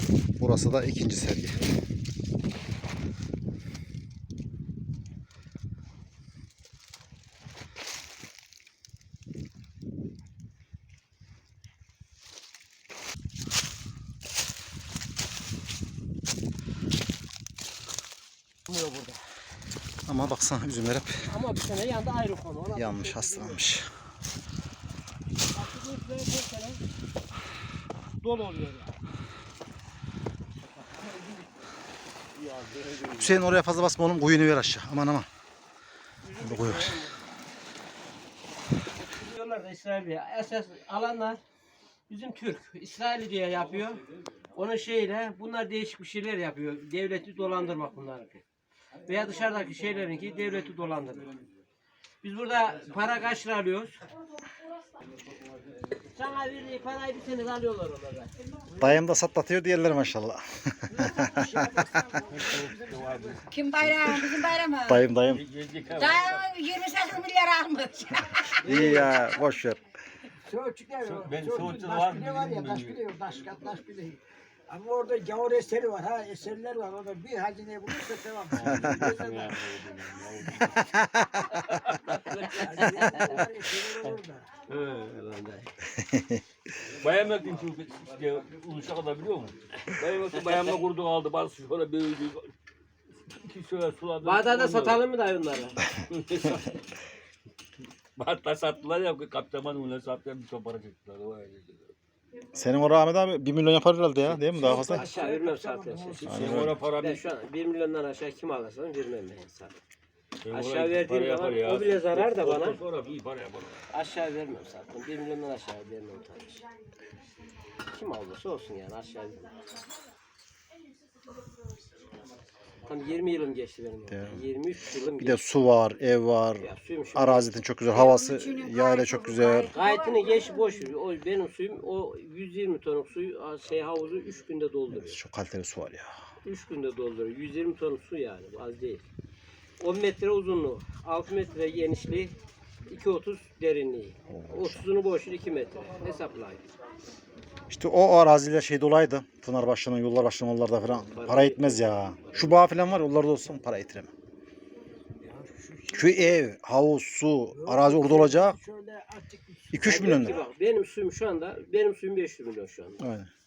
Burası da ikinci sergi. Olmuyor burada. Ama baksana üzümler hep Ama bir sene yanında ayrı konu. Ona yanmış, hastalanmış. Dolu oluyor. yani. Hüseyin oraya fazla basma oğlum koyunu ver aşağı. Aman aman. Burada koyu var. Diyorlar da İsrail'e esas alanlar bizim Türk. İsrail diye yapıyor. Onun şeyle bunlar değişik bir şeyler yapıyor. Devleti dolandırmak bunlarınki. Veya dışarıdaki şeylerinki devleti dolandırmak. Biz burada para kaç alıyoruz? Sana verdiği parayı bir sene alıyorlar onlara. Dayım da satlatıyor diğerleri maşallah. Kim bayram? Bizim bayramı. dayım dayım. Daha 28 milyar almış. İyi ya boş ver. Söğütçükler var. ben Söğütçük Söğütçü'de taş var mı bile var ya bilmiyorum taş bile yok. Taş taş bile yok. Ama orada gavur eseri var ha eserler var orada bir hazine bulursa tamam. Hazineler, eserler orada. Bayan Mekin şu işte Uluş'a kadar biliyor musun? Bayan Mekin bayanla kurdu aldı. Bazı şöyle. İki şöyle suladı. Bağdat'ta satalım mı dayı bunları? Hatta sattılar ya kaptaman öyle sattılar bir ton para çektiler. Senin o Ahmet abi 1 milyon yapar herhalde ya değil mi daha fazla? Aşağı vermem zaten. Sen ona para Ben bir şu an 1 milyondan aşağı kim alırsa vermem ben zaten. Sen aşağı verdiğim zaman ya. o bile zarar da bana. Ondan Sonra bir para yapar. Aşağı vermem zaten. 1 milyondan aşağı vermem tabii. Kim alırsa olsun yani aşağı vermem. Tam 20 yılım geçti benim. Evet. 23 yılım Bir de su var, ev var. Ya suyum şu. Arazi çok güzel, havası yayla çok güzel. Gayetini geç boş ver. O benim suyum o 120 tonluk suyu şey havuzu 3 günde dolduruyor. Çok kaliteli su var ya. 3 günde dolduruyor. 120 ton su yani bu az değil. 10 metre uzunluğu, 6 metre genişliği, 2.30 derinliği. 30'unu boşluğu 2 metre. Hesaplayın. İşte o araziler şey dolaydı. Pınarbaşı'nın, yollar başının yollarda falan. Para etmez ya. Şu bağ falan var yollarda olsun para etiremem. Şu ev, havuz, su, arazi orada olacak. Şöyle açık bir su. 2-3 milyon lira. Bak, benim suyum şu anda, benim suyum 500 milyon şu anda. Aynen.